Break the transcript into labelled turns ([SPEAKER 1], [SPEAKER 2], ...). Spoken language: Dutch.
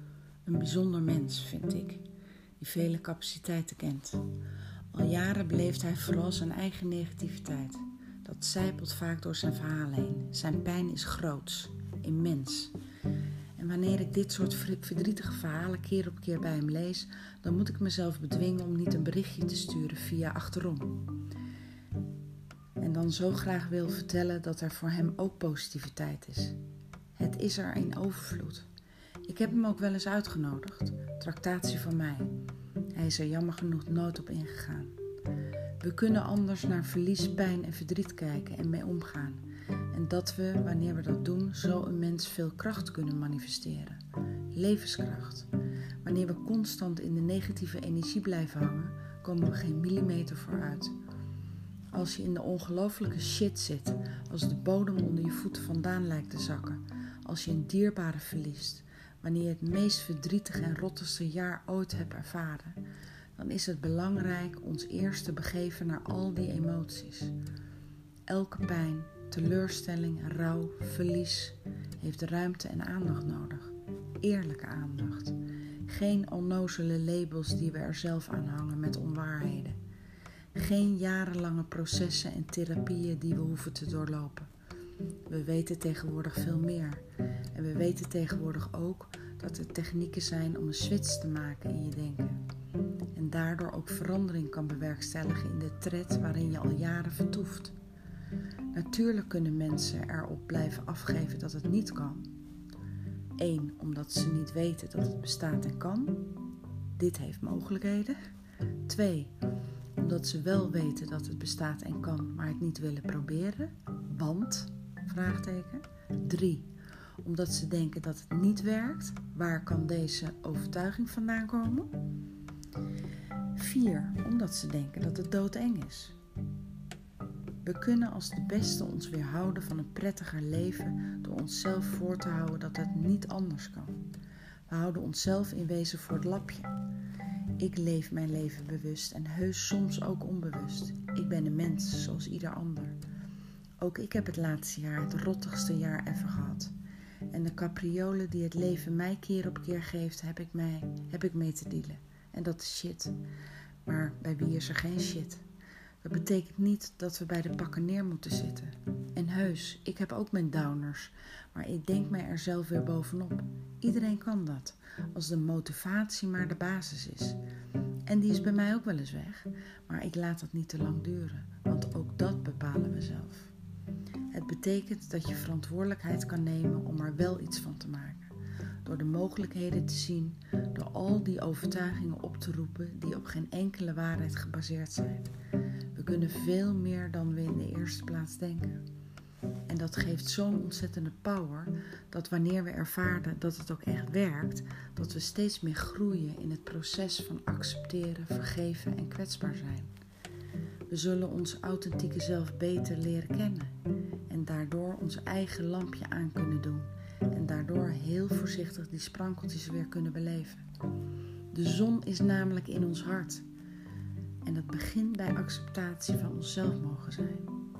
[SPEAKER 1] Een bijzonder mens, vind ik, die vele capaciteiten kent. Al jaren beleeft hij vooral zijn eigen negativiteit. Dat zijpelt vaak door zijn verhaal heen. Zijn pijn is groots, immens. En wanneer ik dit soort verdrietige verhalen keer op keer bij hem lees, dan moet ik mezelf bedwingen om niet een berichtje te sturen via achterom en dan zo graag wil vertellen dat er voor hem ook positiviteit is. Het is er in overvloed. Ik heb hem ook wel eens uitgenodigd, tractatie van mij. Hij is er jammer genoeg nooit op ingegaan. We kunnen anders naar verlies, pijn en verdriet kijken en mee omgaan. En dat we, wanneer we dat doen, zo een mens veel kracht kunnen manifesteren. Levenskracht. Wanneer we constant in de negatieve energie blijven hangen, komen we geen millimeter vooruit. Als je in de ongelofelijke shit zit, als de bodem onder je voeten vandaan lijkt te zakken, als je een dierbare verliest, wanneer je het meest verdrietige en rottigste jaar ooit hebt ervaren, dan is het belangrijk ons eerst te begeven naar al die emoties. Elke pijn, teleurstelling, rouw, verlies heeft ruimte en aandacht nodig. Eerlijke aandacht. Geen onnozele labels die we er zelf aan hangen met onwaarheden. Geen jarenlange processen en therapieën die we hoeven te doorlopen. We weten tegenwoordig veel meer. En we weten tegenwoordig ook dat er technieken zijn om een switch te maken in je denken. En daardoor ook verandering kan bewerkstelligen in de tred waarin je al jaren vertoeft. Natuurlijk kunnen mensen erop blijven afgeven dat het niet kan. Eén, omdat ze niet weten dat het bestaat en kan. Dit heeft mogelijkheden. Twee, omdat ze wel weten dat het bestaat en kan, maar het niet willen proberen. Want, vraagteken. 3. Omdat ze denken dat het niet werkt. Waar kan deze overtuiging vandaan komen? 4. Omdat ze denken dat het doodeng is. We kunnen als de beste ons weerhouden van een prettiger leven door onszelf voor te houden dat het niet anders kan. We houden onszelf in wezen voor het lapje. Ik leef mijn leven bewust en heus soms ook onbewust. Ik ben een mens zoals ieder ander. Ook ik heb het laatste jaar het rottigste jaar ever gehad. En de capriolen die het leven mij keer op keer geeft, heb ik, mij, heb ik mee te dealen. En dat is shit. Maar bij wie is er geen shit? Dat betekent niet dat we bij de pakken neer moeten zitten. En heus, ik heb ook mijn downers, maar ik denk mij er zelf weer bovenop. Iedereen kan dat, als de motivatie maar de basis is. En die is bij mij ook wel eens weg, maar ik laat dat niet te lang duren, want ook dat bepalen we zelf. Het betekent dat je verantwoordelijkheid kan nemen om er wel iets van te maken. Door de mogelijkheden te zien, door al die overtuigingen op te roepen die op geen enkele waarheid gebaseerd zijn. Kunnen veel meer dan we in de eerste plaats denken. En dat geeft zo'n ontzettende power dat wanneer we ervaren dat het ook echt werkt, dat we steeds meer groeien in het proces van accepteren, vergeven en kwetsbaar zijn. We zullen ons authentieke zelf beter leren kennen en daardoor ons eigen lampje aan kunnen doen en daardoor heel voorzichtig die sprankeltjes weer kunnen beleven. De zon is namelijk in ons hart en dat begint bij acceptatie van onszelf mogen zijn.